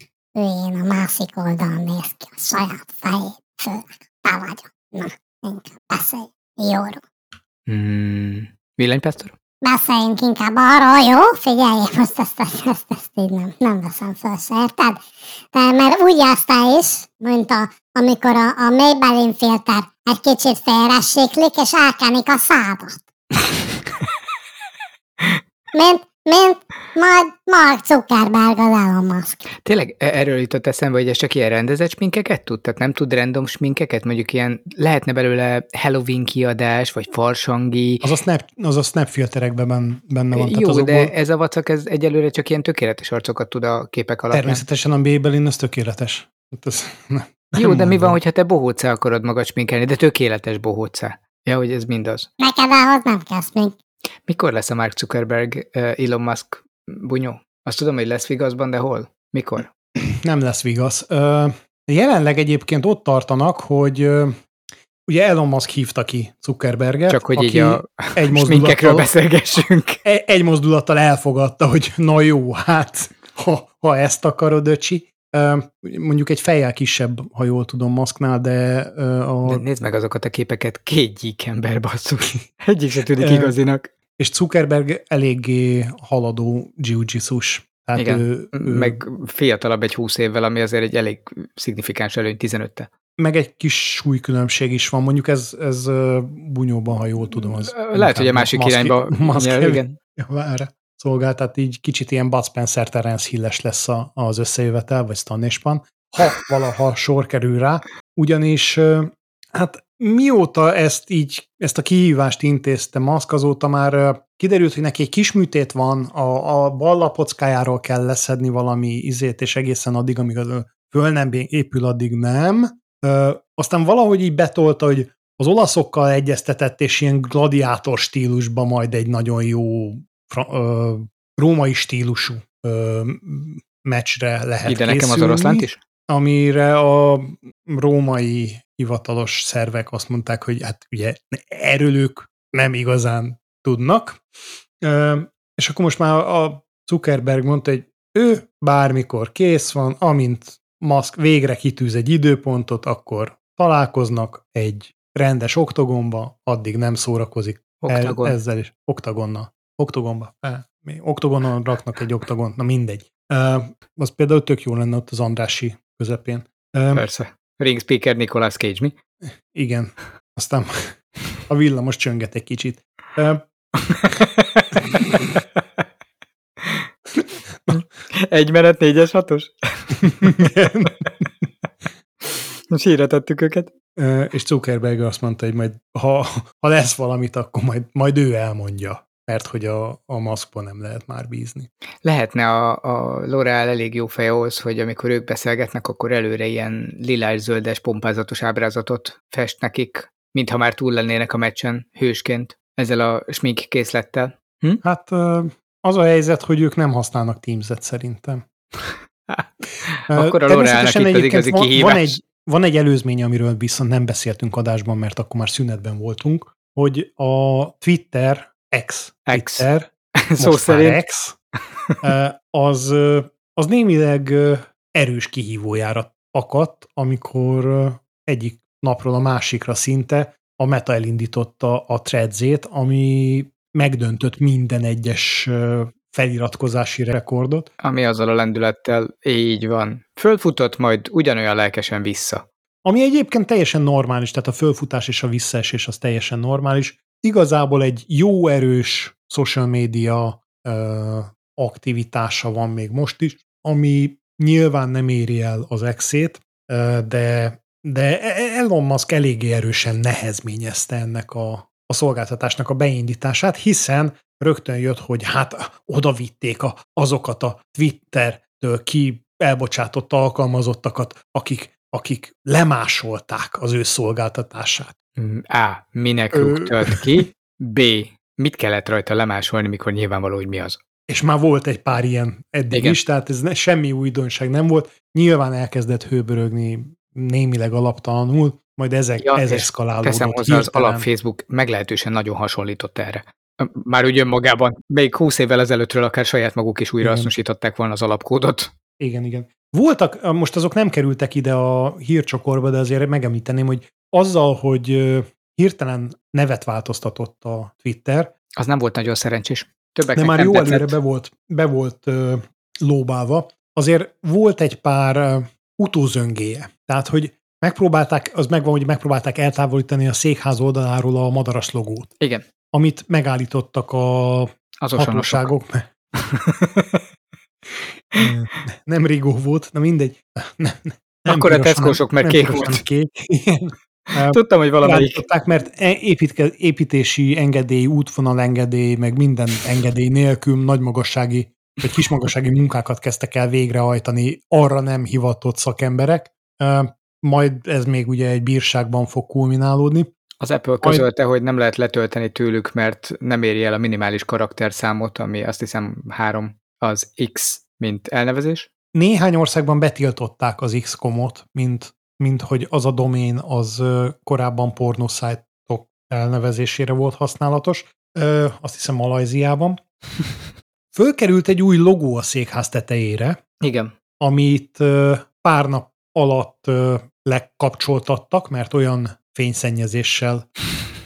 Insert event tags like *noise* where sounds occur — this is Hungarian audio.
Hülyén a másik oldalon néz ki, a saját fejét, főleg. Te vagyok. Na, inkább beszélj. Jóról. Hmm. Villanypásztor? Beszéljünk inkább arról, jó? Figyelj, most ezt, ezt, ezt, ezt így nem, nem veszem fel se, érted? Mert úgy jártál is, mint a, amikor a, a Maybelline filter egy kicsit félresiklik, és elkenik a szádat. *laughs* mint, mint majd Mark Zuckerberg az Elon Musk. Tényleg e- erről jutott eszembe, hogy ez csak ilyen rendezett sminkeket tud? Tehát nem tud random sminkeket? Mondjuk ilyen, lehetne belőle Halloween kiadás, vagy farsangi. Az a snap, az a snap filterekben benne van. Jó, de ez a vacak, ez egyelőre csak ilyen tökéletes arcokat tud a képek alapján. Természetesen a Maybelline az tökéletes. Hát ez nem, Jó, de mi van, hogyha te bohócá akarod magad sminkelni, de tökéletes bohócá? Ja, hogy ez mindaz. Neked ahhoz nem kell smink. Mikor lesz a Mark Zuckerberg, Elon Musk bunyó? Azt tudom, hogy lesz Vegasban, de hol? Mikor? Nem lesz Vegas. Jelenleg egyébként ott tartanak, hogy ugye Elon Musk hívta ki Zuckerberget. Csak hogy így a egy *laughs* sminkekről beszélgessünk. E, egy mozdulattal elfogadta, hogy na jó, hát ha, ha ezt akarod, öcsi. Mondjuk egy fejjel kisebb, ha jól tudom, Musknál, de... A... De nézd meg azokat a képeket, két gyík ember basszus. Egyik se tűnik igazinak. És Zuckerberg eléggé haladó jiu Tehát Igen, ő, ő... meg fiatalabb egy húsz évvel, ami azért egy elég szignifikáns előny 15-te. meg egy kis súlykülönbség is van. Mondjuk ez, ez bunyóban, ha jól tudom, az Lehet, hogy a másik maszk, irányba *laughs* maszk, igen. Erre szolgál, tehát így kicsit ilyen Bud Spencer Terence Hilles lesz a, az összejövetel, vagy Stannisban, ha valaha sor kerül rá, ugyanis hát mióta ezt így, ezt a kihívást intézte Musk, azóta már kiderült, hogy neki egy kis műtét van, a, a ballapockájáról kell leszedni valami izét, és egészen addig, amíg az föl nem épül, addig nem. Ö, aztán valahogy így betolta, hogy az olaszokkal egyeztetett, és ilyen gladiátor stílusban majd egy nagyon jó fra, ö, római stílusú ö, meccsre lehet Ide készülni, nekem az oroszlánt is? Amire a római hivatalos szervek azt mondták, hogy hát ugye erről ők nem igazán tudnak. És akkor most már a Zuckerberg mondta, hogy ő bármikor kész van, amint Musk végre kitűz egy időpontot, akkor találkoznak egy rendes oktogonba, addig nem szórakozik Oktagon. ezzel is. Oktagonnal. Oktogonba. Oktogonon raknak egy oktagont, na mindegy. Az például tök jó lenne ott az Andrási közepén. Persze. Ring speaker Nicolas Cage, mi? Igen. Aztán a villamos csönget egy kicsit. Egy menet, négyes, hatos? Sírra tettük őket. És Zuckerberg azt mondta, hogy majd, ha, ha lesz valamit, akkor majd, majd ő elmondja mert hogy a, a maszkban nem lehet már bízni. Lehetne a, a L'Oreal elég jó fej ahhoz, hogy amikor ők beszélgetnek, akkor előre ilyen lilás-zöldes pompázatos ábrázatot fest nekik, mintha már túl lennének a meccsen hősként ezzel a smink készlettel. Hm? Hát az a helyzet, hogy ők nem használnak Teams-et szerintem. *laughs* akkor a L'Orealnak itt az igazi van, kihívás. Van egy, van egy előzmény, amiről viszont nem beszéltünk adásban, mert akkor már szünetben voltunk, hogy a Twitter, X, X. Twitter, *laughs* Szó szerint. X, *laughs* az, az némileg erős kihívójára akadt, amikor egyik napról a másikra szinte a Meta elindította a threads ami megdöntött minden egyes feliratkozási rekordot. Ami azzal a lendülettel így van. Fölfutott, majd ugyanolyan lelkesen vissza. Ami egyébként teljesen normális, tehát a fölfutás és a visszaesés az teljesen normális. Igazából egy jó erős social media ö, aktivitása van még most is, ami nyilván nem éri el az exét, de, de Elon Musk eléggé erősen nehezményezte ennek a, a szolgáltatásnak a beindítását, hiszen rögtön jött, hogy hát oda vitték a, azokat a Twitter-től ki elbocsátott alkalmazottakat, akik, akik lemásolták az ő szolgáltatását. A. Minek rúgtad ki? B. Mit kellett rajta lemásolni, mikor nyilvánvaló, hogy mi az? És már volt egy pár ilyen eddig Igen. is, tehát ez ne, semmi újdonság nem volt. Nyilván elkezdett hőbörögni némileg alaptalanul, majd ezek, ja, ez eszkalálódott. Teszem hozzá, az alap Facebook meglehetősen nagyon hasonlított erre. Már úgy önmagában, még 20 évvel ezelőttről akár saját maguk is újra hasznosították volna az alapkódot. Igen, igen. Voltak, most azok nem kerültek ide a hírcsokorba, de azért megemlíteném, hogy azzal, hogy hirtelen nevet változtatott a Twitter. Az nem volt nagyon szerencsés. Többeknek de már jó előre be volt, be volt uh, lóbálva. Azért volt egy pár utózöngéje. Tehát, hogy megpróbálták, az megvan, hogy megpróbálták eltávolítani a székház oldaláról a madaras logót. Igen. Amit megállítottak a az hatóságok. *laughs* *laughs* nem rigó volt, na mindegy. *laughs* Nem, nem Akkor piros, a teckósok, mert kék volt. Kék. *laughs* Tudtam, hogy valamelyik. mert e- építke, építési engedély, útvonal engedély, meg minden engedély nélkül nagy magassági, vagy kis magassági munkákat kezdtek el végrehajtani arra nem hivatott szakemberek. Majd ez még ugye egy bírságban fog kulminálódni. Az Apple közölte, hogy nem lehet letölteni tőlük, mert nem éri el a minimális karakterszámot, ami azt hiszem három az X, mint elnevezés. Néhány országban betiltották az X-komot, mint, mint hogy az a domén az korábban pornoszájtok elnevezésére volt használatos. Ö, azt hiszem Malajziában. *laughs* Fölkerült egy új logó a székház tetejére. Igen. Amit pár nap alatt lekapcsoltattak, mert olyan fényszennyezéssel